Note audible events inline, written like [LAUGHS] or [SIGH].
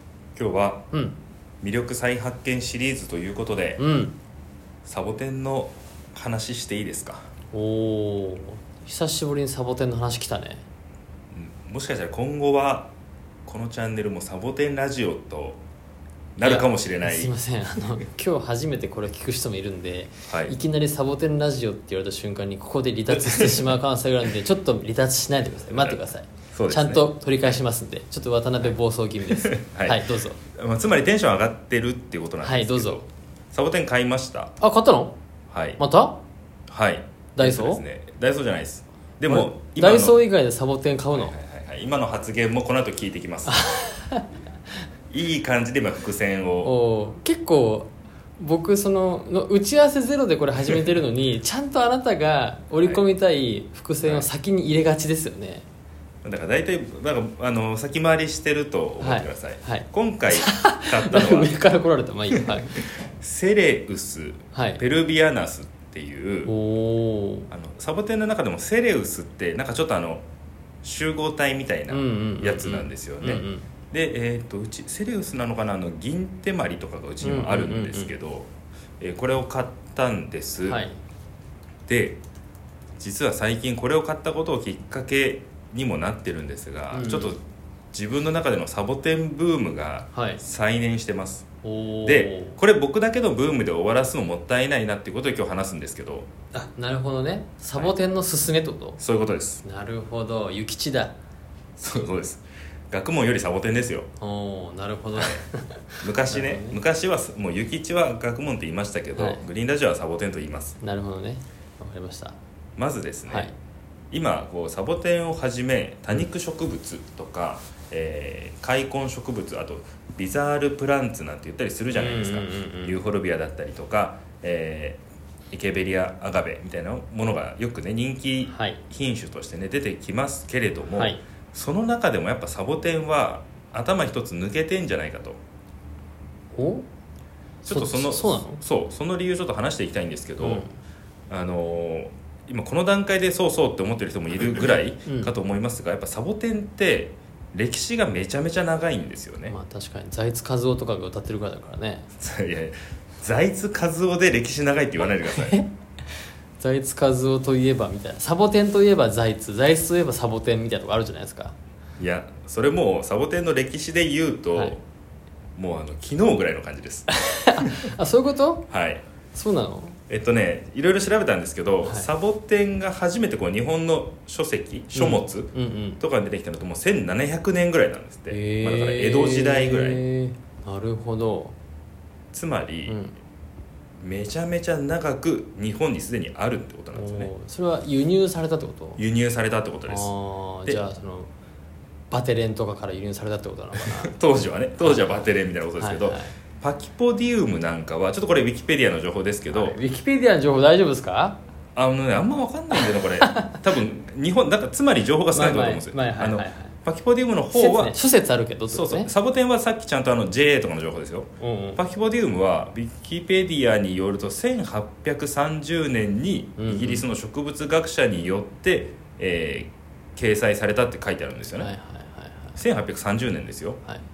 今日はううん魅力再発見シリーズということでうんサボテンの話していいですか、おお久しぶりにサボテンの話来たねうんもしかしたら今後はこのチャンネルもサボテンラジオとなるかもしれないやすいませんあの今日初めてこれ聞く人もいるんで、はいいきなりサボテンラジオって言われた瞬間にここで離脱してしまう可能性があるんでちょっと離脱しないでください待ってください、そうでちすねゃんと取り返しますんでちょっと渡辺暴走気味です、は、[LAUGHS] はいいどうぞまあ、つまりテンション上がってるっていうことなんですはけいどうぞサボテン買いましたあ買ったのはい、またはいダイソーそうです、ね、ダイソーじゃないですであれも今ダイのソー以外でサボテン買うの、はいはいはい今の発言もこの後聞いてきます [LAUGHS] いい感じで今伏線をおー結構僕そのの打ち合わせゼロでこれ始めてるのにちゃんとあなたが織り込みたい伏線を先に入れがちですよね、だから大体なんかあの先回りしてると思ってください、はいはい今回買っただ [LAUGHS] いのぶは上から来られたまあいいよ [LAUGHS] はい、セレウス、はいペルビアナスっていおうおあのサボテンの中でもセレウスってなんかちょっとあの集合体みたいなやつなんですよね、うんうんで、えー、とうちセレウスなのかなあの銀手まりとかがうちにもあるんですけど、えーこれを買ったんです、はいで実は最近これを買ったことをきっかけにもなってるんですが、うんちょっと自分の中でのサボテンブームがはい再燃してます、おーでこれ僕だけのブームで終わらすのもったいないなっていうことで今日話すんですけどあなるほどねサボテンの勧めってこと、そういうことですなるほど諭吉だそうそうです学問よりサボテンですよおおなるほ [LAUGHS] ど昔なるねほどね昔はもう諭吉は学問って言いましたけど、はいグリーンラジオはサボテンと言いますなるほどねわかりましたまずですね、はい今こうサボテンをはじめ多肉植物とか、えー開根植物あとビザールプランツなんて言ったりするじゃないですか、うんうんうんうんユーフォルビアだったりとか、えーイケベリアアガベみたいなものがよくね人気はい品種としてね出てきますけれども、はいその中でもやっぱサボテンは頭一つ抜けてんじゃないかとおちょっとそのそうなのそうその理由ちょっと話していきたいんですけど、うんあのー今この段階でそうそうって思ってる人もいるぐらいうんかと思いますが、やっぱサボテンって歴史がめちゃめちゃ長いんですよね、まあ確かに財津和夫とかが歌ってるぐらいだからね [LAUGHS] いやいや財津和夫で歴史長いって言わないでく [LAUGHS] ださい財津和夫といえばみたいなサボテンといえば財津財津といえばサボテンみたいなとこあるじゃないですかいやそれもうサボテンの歴史で言うと、はいもうあの昨日ぐらいの感じですあそういうことはいそうなのえっとねいろいろ調べたんですけど、はいサボテンが初めてこう日本の書籍書物、うんうんとかに出てきたのともう1700年ぐらいなんですって、まあ、だから江戸時代ぐらいいなるほど、つまうり、んめちゃめちゃ長く日本にすでにあるってことなんですよねおーそれは輸入されたってこと輸入されたってことですああでじゃあそのバテレンとかから輸入されたってことなのかな当時はね当時はバテレンみたいなことですけど、はいはいパキポディウムなんかはちょっとこれウィキペディアの情報ですけど、ウィキペディアの情報大丈夫ですかあのねあんま分かんないんだよねこ [LAUGHS] れ多分日本だからつまり情報が少ないと思うんですよまあまあまああのはいはいはいパキポディウムの諸方説,、は、ね、諸説あるけどってこそうとそねうサボテンはさっきちゃんとあの JA とかの情報ですようんうんパキポディウムはウィキペディアによると1830年にイギリスの植物学者によって、えー掲載されたって書いてあるんですよね、はいはいはい1830年ですよはいはい